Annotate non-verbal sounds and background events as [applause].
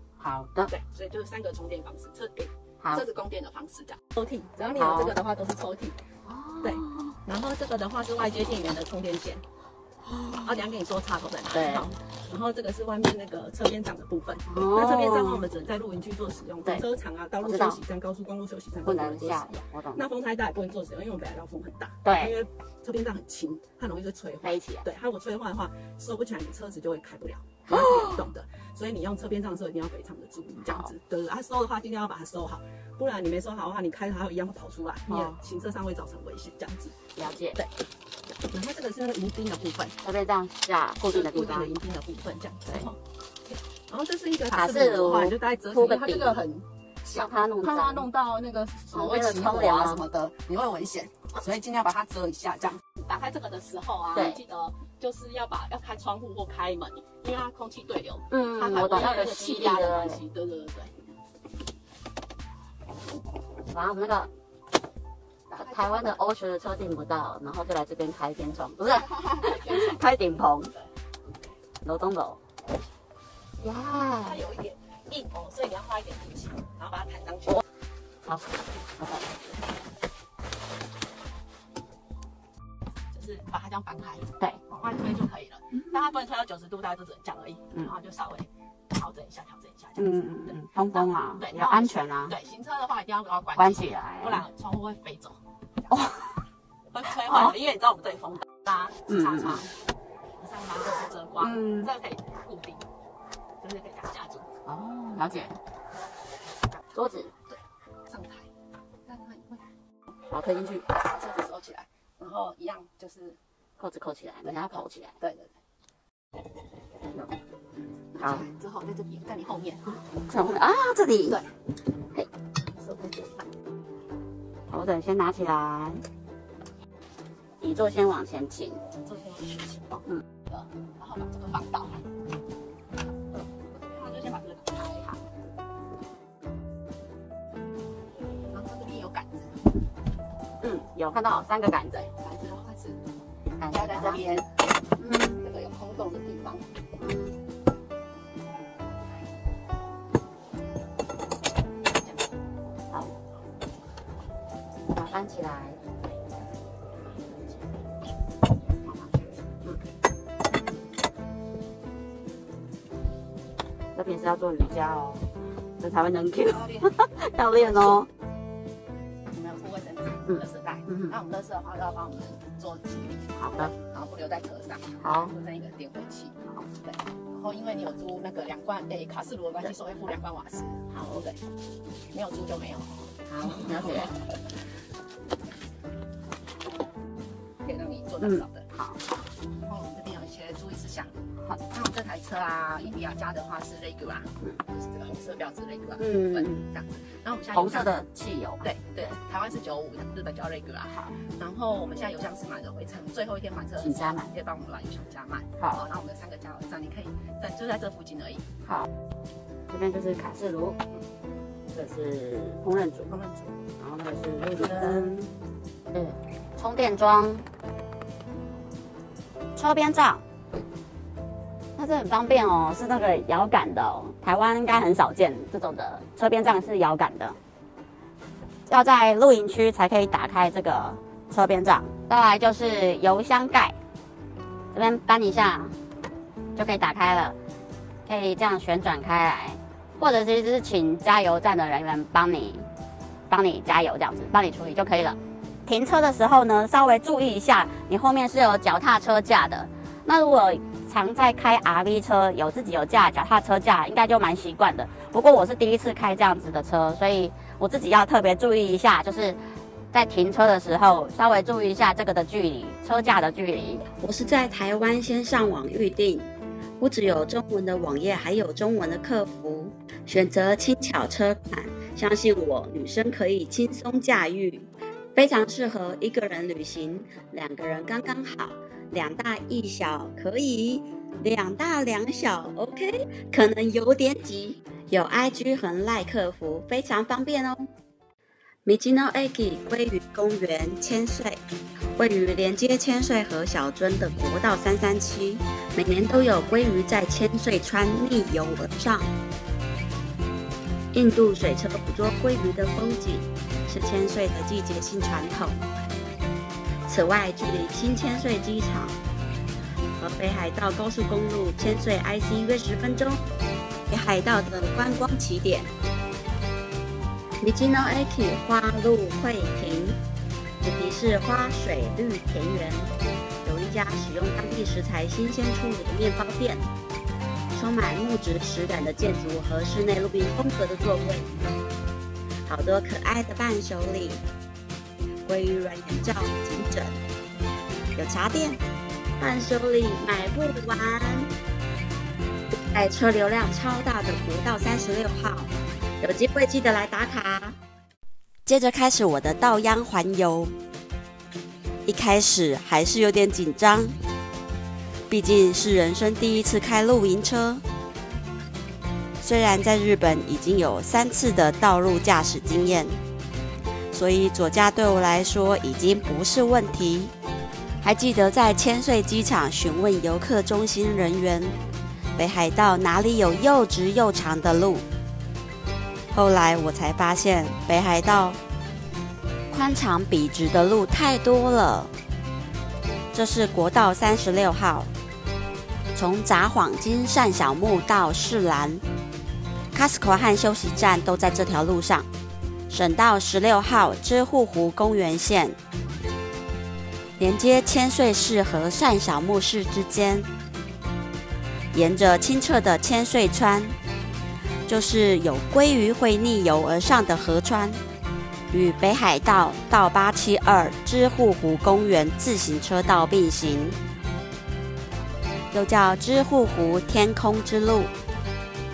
好的，对，所以就是三个充电方式，车给好车子供电的方式这样。抽屉，只要你有这个的话都是抽屉。哦对，然后这个的话是外接电源的充电线。哦，等一下跟你说插头在哪里。对好然后这个是外面那个车边帐的部分。哦那车边帐的话，我们只能在露营区做使用，对停车场啊、道路休息站、高速公路休息站不能做使能下用。，我懂。那风太大也不能做使用，因为我们北海道风很大。对因为车边帐很轻，它容易就吹坏。飞起来。对，它如果吹坏的话，收不起来，你车子就会开不了，[laughs] 它是有动的。所以你用车边帐的时候一定要非常的注意，这样子。对对，它收的话尽量要把它收好，不然你没收好的话，你开它一样会跑出来，你也哦行车上会造成危险，这样子。了解。然后这个是那个迎宾的部分，特别这样下固定的地方固定的迎。宾的部分，这样子然后这是一个卡式炉的话，你就大概折起来，它这铺个很小，怕它弄怕它弄到那个什么会起火啊什么的，你会危险，所以尽量把它遮一下，这样。打开这个的时候啊，对记得就是要把要开窗户或开门，因为它空气对流，嗯它，才我懂，不会那个气压的关。系。对对对对。然后那个台湾的欧学的车订不到，然后就来这边开天窗，不是 [laughs] 开顶棚，楼中楼。它，有一点硬哦，所以你要花一点力气，然后把它弹上去。好，就是把它这样翻开，对，往外推就可以了。但它不能推到九十度，大概就只能这样而已。嗯然后就稍微调整一下，调整一下这样子。嗯嗯嗯，通风啊，对要安全啊，对，行车的话一定要把它关关起来不然窗户会飞走。哦，会吹坏的，因为你知道我们这里风大，嗯叉叉，上面就是遮光，嗯。这个可以固定，就是可以给它夹住。哦，了解。桌子，对上台，让它会好推进去，车子收起来，然后一样就是，扣子扣起来，人家扣起来。对对对。好，之后在这边，在你后面，从后面。啊，这里，对。嘿，手在这里。头枕先拿起来，椅座先往前倾，做这件事情哦，嗯嗯，然后把这个放倒，然后就先把这个打开好，然后这边有杆子，嗯，有看到三个杆子，杆子的话是杆子在这边，嗯，这个有空洞的地方，起来，嗯，这边是要做瑜伽哦，这才会能 Q，教练，要练哦。我们有铺卫生纸、嗯垃圾袋，嗯那我们垃圾的话要帮我们做好的，然后不留在车上，好，附赠一个点火器，好对，然后因为你有租那个两罐诶卡式炉的关系，所以会附两罐瓦斯，好，对，没有租就没有，好，了解，可以让你做到少的。好，然后我们这边有一些注意事项。好，那我们这台车啊，伊比亚加的话是 Regular，就是这个红色标志 Regular 的部分，嗯这样子。然后我们现在红色，的汽油，对对，台湾是九五，日本叫 Regular。好，然后我们现在油箱是满的回程，最后一天还车请加满可以帮我们把油箱加满。好那，我们的三个加油站，你可以在就在这附近而已。好，这边就是卡式炉，这是烹饪组，烹饪组，然后那个是路灯灯，嗯，充电桩，车边帐，那这很方便哦，是那个摇杆的哦，台湾应该很少见这种的车边帐是摇杆的，要在露营区才可以打开这个车边帐。再来就是油箱盖，这边搬一下就可以打开了，可以这样旋转开来，或者是就是请加油站的人员帮你帮你加油这样子，帮你处理就可以了。停车的时候呢，稍微注意一下，你后面是有脚踏车架的。那如果常在开 RV 车，有自己有架脚踏车架，应该就蛮习惯的。不过我是第一次开这样子的车，所以我自己要特别注意一下，就是在停车的时候稍微注意一下这个的距离，车架的距离。我是在台湾先上网预定，不只有中文的网页，还有中文的客服。选择轻巧车款，相信我，女生可以轻松驾驭，非常适合一个人旅行，两个人刚刚好，两大一小可以，两大两小 OK，可能有点挤，有 IG 和赖客服，非常方便哦。米吉诺 Agi 鲑鱼公园千岁。位于连接千岁和小樽的国道三三七，每年都有鲑鱼在千岁川逆游而上。印度水车捕捉鲑鱼的风景是千岁的季节性传统。此外，距离新千岁机场和北海道高速公路千岁 IC 约十分钟。北海道的观光起点。米吉诺 Aki 花路会亭，主题是花水绿田园，有一家使用当地食材新鲜出炉的面包店，充满木质实感的建筑和室内露营风格的座位，好多可爱的伴手礼，鲑鱼软眼罩颈枕，有茶店，伴手礼买不完。在车流量超大的国道三十六号。有机会记得来打卡。接着开始我的道央环游，一开始还是有点紧张，毕竟是人生第一次开露营车。虽然在日本已经有三次的道路驾驶经验，所以左驾对我来说已经不是问题。还记得在千岁机场询问游客中心人员，北海道哪里有又直又长的路？后来我才发现，北海道宽敞笔直的路太多了。这是国道三十六号，从札幌金善小木到市兰，Costco 和休息站都在这条路上。省道十六号知户湖公园线，连接千岁市和善小木市之间，沿着清澈的千岁川。就是有鲑鱼会逆游而上的河川，与北海道道八七二知户湖公园自行车道并行，又叫知户湖天空之路。